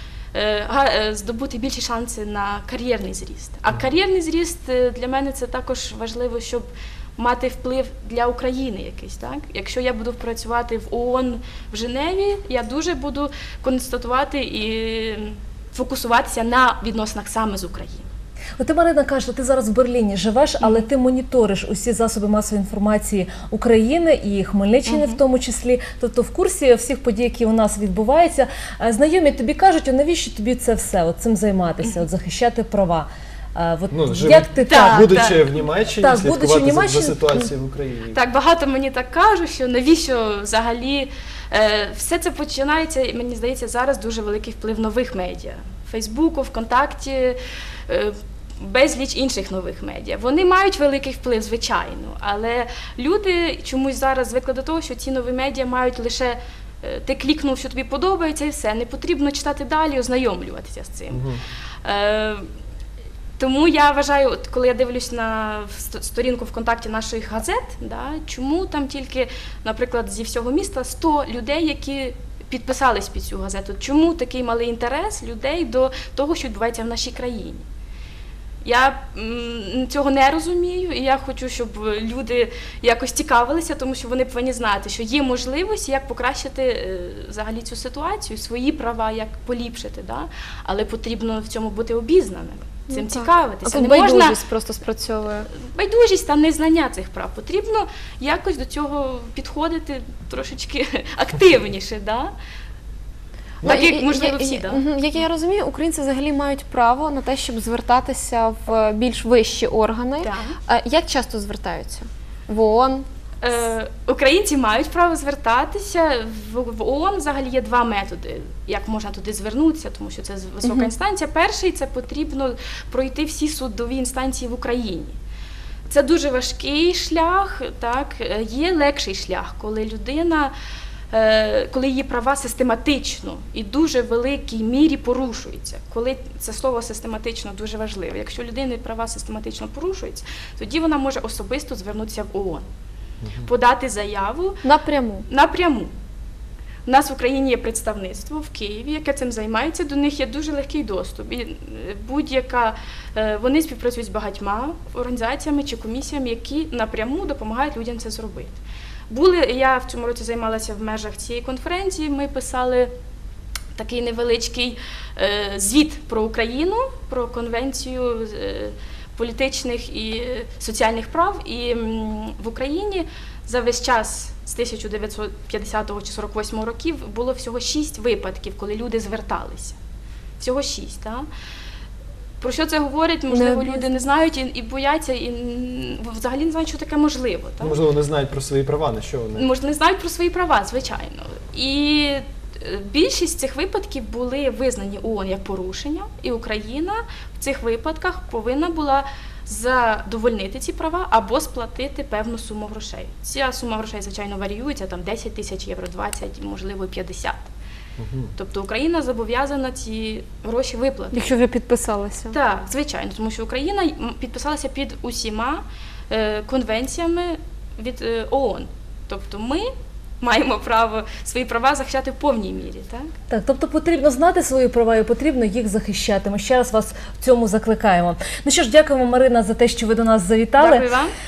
е, е, здобути більші шанси на кар'єрний зріст. А кар'єрний зріст для мене це також важливо, щоб мати вплив для України якийсь. Так? Якщо я буду працювати в ООН в Женеві, я дуже буду констатувати і фокусуватися на відносинах саме з Україною. Ти, Марина, кажеш, що ти зараз в Берліні живеш, але ти моніториш усі засоби масової інформації України і Хмельниччини, в тому числі. Тобто в курсі всіх подій, які у нас відбуваються. Е, Знайомі тобі кажуть, а навіщо тобі це все? От цим займатися, от захищати права. От Ну, живе- як ти Так, так? Будучи так. в Німеччині, Так, слідкувати будучи в за- Німеччині- за ситуацією в Україні. Так багато мені так кажуть, що навіщо взагалі е, все це починається, і мені здається, зараз дуже великий вплив нових медіа. Фейсбуку, ВКонтакті, е, безліч інших нових медіа. Вони мають великий вплив, звичайно, але люди чомусь зараз звикли до того, що ці нові медіа мають лише. е, Ти клікнув, що тобі подобається, і все. Не потрібно читати далі, ознайомлюватися з цим. Мгм. Е, тому я вважаю, от коли я дивлюсь на сторінку ВКонтакті наших газет, да, чому там тільки, наприклад, зі всього міста 100 людей, які підписались під цю газету. Чому такий малий інтерес людей до того, що відбувається в нашій країні? Я цього не розумію, і я хочу, щоб люди якось цікавилися, тому що вони повинні знати, що є можливості, як покращити е, взагалі цю ситуацію, свої права, як поліпшити. Да? Але потрібно в цьому бути обізнаними, цим Ну, цікавитися. А тут Не можна байдужість просто спрацьовує. байдужість та незнання цих прав. Потрібно якось до цього підходити трошечки активніше. Да? Так, як, можливо, всі, да? Як я розумію, українці взагалі мають право на те, щоб звертатися в більш вищі органи. Так. Як часто звертаються? В ООН? Е, українці мають право звертатися в, в ООН. Взагалі є два методи, як можна туди звернутися, тому що це висока інстанція. Перший це потрібно пройти всі судові інстанції в Україні. Це дуже важкий шлях. Так Е, є легший шлях, коли людина е, коли її права систематично і дуже великій мірі порушуються. Коли це слово систематично дуже важливе. Якщо людини права систематично порушуються, тоді вона може особисто звернутися в ООН, подати заяву Напряму. напряму. У нас в Україні є представництво в Києві, яке цим займається. До них є дуже легкий доступ. І е, будь-яка е, вони співпрацюють з багатьма організаціями чи комісіями, які напряму допомагають людям це зробити. Були я в цьому році займалася в межах цієї конференції. Ми писали такий невеличкий е, звіт про Україну, про конвенцію е, політичних і е, соціальних прав. І в Україні за весь час з 1950 чи 48 років було всього шість випадків, коли люди зверталися. Всього шість. Так? Про що це говорить? Можливо, Не люди не знають і, і бояться, і взагалі не знають, що таке можливо. Так? Можливо, не знають про свої права, на що вони. Може, не знають про свої права, звичайно. І більшість цих випадків були визнані ООН як порушення, і Україна в цих випадках повинна була задовольнити ці права або сплатити певну суму грошей. Ця сума грошей, звичайно, варіюється там 10 тисяч євро, 20, можливо, 50. Мгм. Тобто Україна зобов'язана ці гроші виплатити. Якщо вже підписалися. Так, звичайно, тому що Україна підписалася під усіма е, конвенціями від е, ООН. Тобто ми маємо право свої права захищати в повній мірі. Так? Так, тобто потрібно знати свої права і потрібно їх захищати. Ми ще раз вас в цьому закликаємо. Ну що ж, дякуємо, Марина, за те, що ви до нас завітали. Дякую вам.